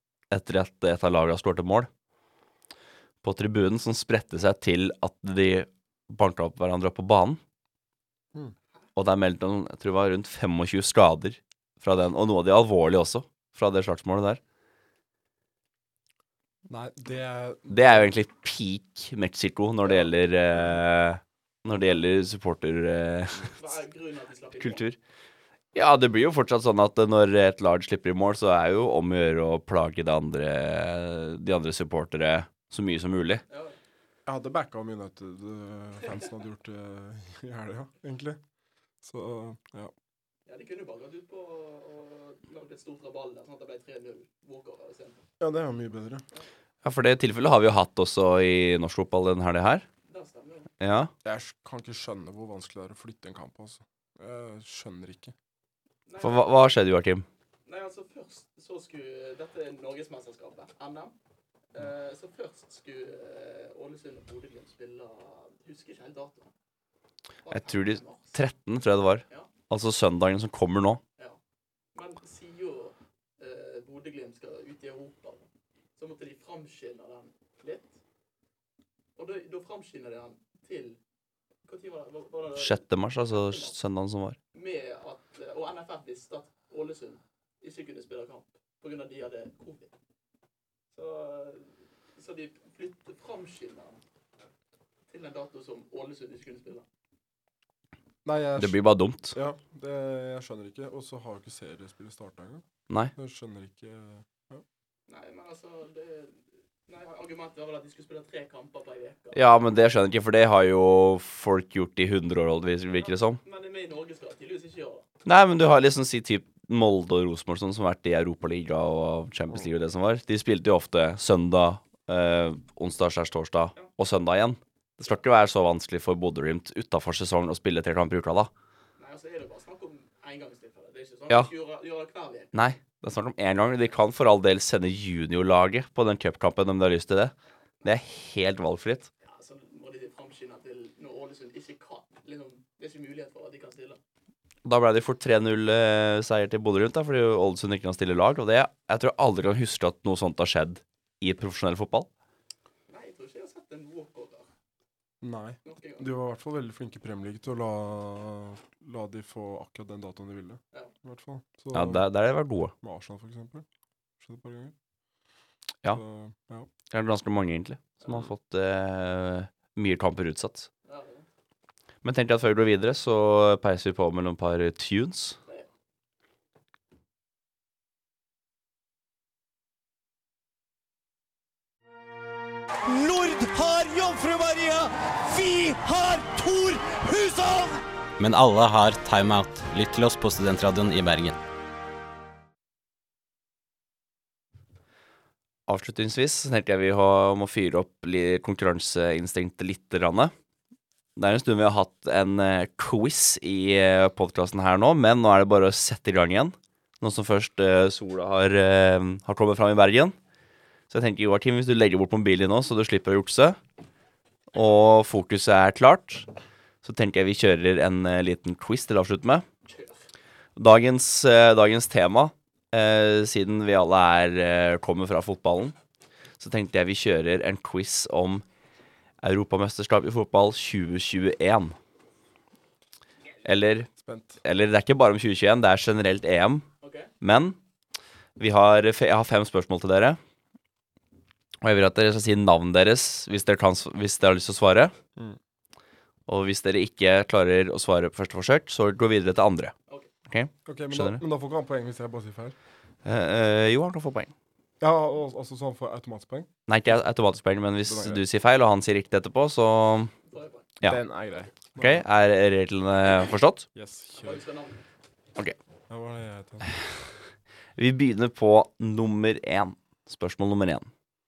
etter at et av lagene skåret mål. På tribunen som spredte seg til at de banka opp hverandre opp på banen. Mm. Og det er meldt om jeg tror det var rundt 25 skader fra den, og noe av de alvorlige også, fra det slagsmålet der. Nei, det er Det er jo egentlig peak Mexico når det gjelder eh, Når det gjelder supporterkultur. Hva er grunnen til at de slapp inn? ja, det blir jo fortsatt sånn at eh, når et lag slipper i mål, så er jo om å gjøre å plage de andre, de andre supportere så mye som mulig. Ja, Jeg hadde backa om United-fansen hadde gjort det i helga, egentlig. Så ja. ja, de kunne jo bare gått ut på og lagd et stort rabalder, sånn at det ble 3-0 walkover istedenfor. ja, det er mye bedre. Ja, for det tilfellet har vi jo hatt også i norsk fotball denne helga her. Det stemmer jo. Ja. Jeg sk- kan ikke skjønne hvor vanskelig det er å flytte en kamp, altså. Jeg skjønner ikke. Nei, For hva, hva skjedde, Joakim? Nei, altså først så skulle Dette er Norgesmesterskapet, NM. Eh, så først skulle eh, Ålesund og Bodø-Glimt spille jeg Husker ikke helt datoen. Var det Jeg tror de- 15. mars? 13, Hm, tror jeg det var. Ja. Altså søndagen som kommer nå. Ja. Men siden eh, Bodø-Glimt skal ut i Europa, så måtte de framskynde den litt. Og da, da framskynder de den til Når var det? Var- Var det 6. mars, altså søndagen som var. med at eh, Og NFF visste at Ålesund ikke kunne spille kamp pga. de hadde covid. Så, eh, så de flytter framskynderen til en dato som Ålesund ikke kunne spille. Nei, jeg, Det blir bare dumt. ja, det, jeg skjønner ikke. Og så har jo ikke seriespillet starta engang. Nei. Jeg skjønner ikke Nei, men altså det, Nei, Argumentet var vel at de skulle spille tre kamper på ei uke. Ja, men det skjønner jeg ikke, for det har jo folk gjort i hundre år, virker virker det som. Men vi i Norge skal tydeligvis ikke gjøre det. Nei, men du har liksom si typ Molde og Rosenborg sånn, som har vært i Europaliga og Champions League og det som var. De spilte jo ofte søndag, eh, onsdag, skjærs torsdag og søndag igjen. Det skal ikke være så vanskelig for Bodø-Glimt utafor sesong å spille tre kamper i uka da. Nei, altså er det bare snakk om engangstilfeller. Det er ikke sånn Ja. at de gjør, gjør det hver uke. Nei, det er snakk om én gang. De kan for all del sende juniorlaget på den cupkampen om de har lyst til det. Det er helt valgfritt. Ja, så må de framskynde til når Ålesund ikke kan. Liksom, det er ikke mulighet for at de kan stille. Da ble det fort 3-0-seier til Bodø Glimt, da, fordi Ålesund ikke kan stille lag. Og det, jeg tror jeg aldri kan huske at noe sånt har skjedd i profesjonell fotball. Nei, jeg tror ikke jeg har sett en walkover Nei. noen gang. De var i hvert fall veldig flinke i Premier League til å la, la de få akkurat den datoen de ville. Ja. I hvert fall. Så, Ja, der, der har de vært gode. Med Arsenal, for eksempel. Skjedde et par ganger. Ja. Så, ja. Det er ganske mange, egentlig, som har fått eh, mye kamper utsatt. Ja, det er det. Men tenk deg at før vi går videre, så peiser vi på med noen par tunes. Nord har Jomfru Maria! Vi har Thor Hushovd! Men alle har timeout. Lytt til oss på Studentradioen i Bergen. Avslutningsvis så tenker jeg vi har, må fyre opp li- konkurranseinstinktet litt. Rann. Det er en stund vi har hatt en eh, quiz i uh, podkasten her nå, men nå er det bare å sette i gang igjen. Nå som først eh, sola har, eh, har kommet fram i Bergen. Så jeg tenker Joakim, hvis du legger bort mobilen din nå, så du slipper å jukse, og fokuset er klart, så tenker jeg vi kjører en eh, liten quiz til å avslutte med. Dagens, eh, dagens tema Eh, siden vi alle er, eh, kommer fra fotballen, så tenkte jeg vi kjører en quiz om Europamesterskap i fotball 2021. Eller Spent. Eller det er ikke bare om 2021, det er generelt EM. OK? Men vi har, fe- jeg har fem spørsmål til dere. Og jeg vil at dere skal si navnet deres hvis dere, kan, s- hvis dere har lyst til å svare. Mm. Og hvis dere ikke klarer å svare på første forsøk, så gå videre til andre. Ok, men, da, Skjønner du? men da får ikke han poeng hvis jeg bare sier feil. Eh, eh, jo, han kan få poeng. Ja, og, altså så han får automatpoeng? Nei, ikke automatisk poeng, men hvis Den er grei. du sier feil, og han sier riktig etterpå, så Da er det bra. Ja. Den er grei. OK, er reglene forstått? Yes, Bare kjør. husk navnet. Ja, hva er det jeg heter? Vi begynner på nummer én. Spørsmål nummer én.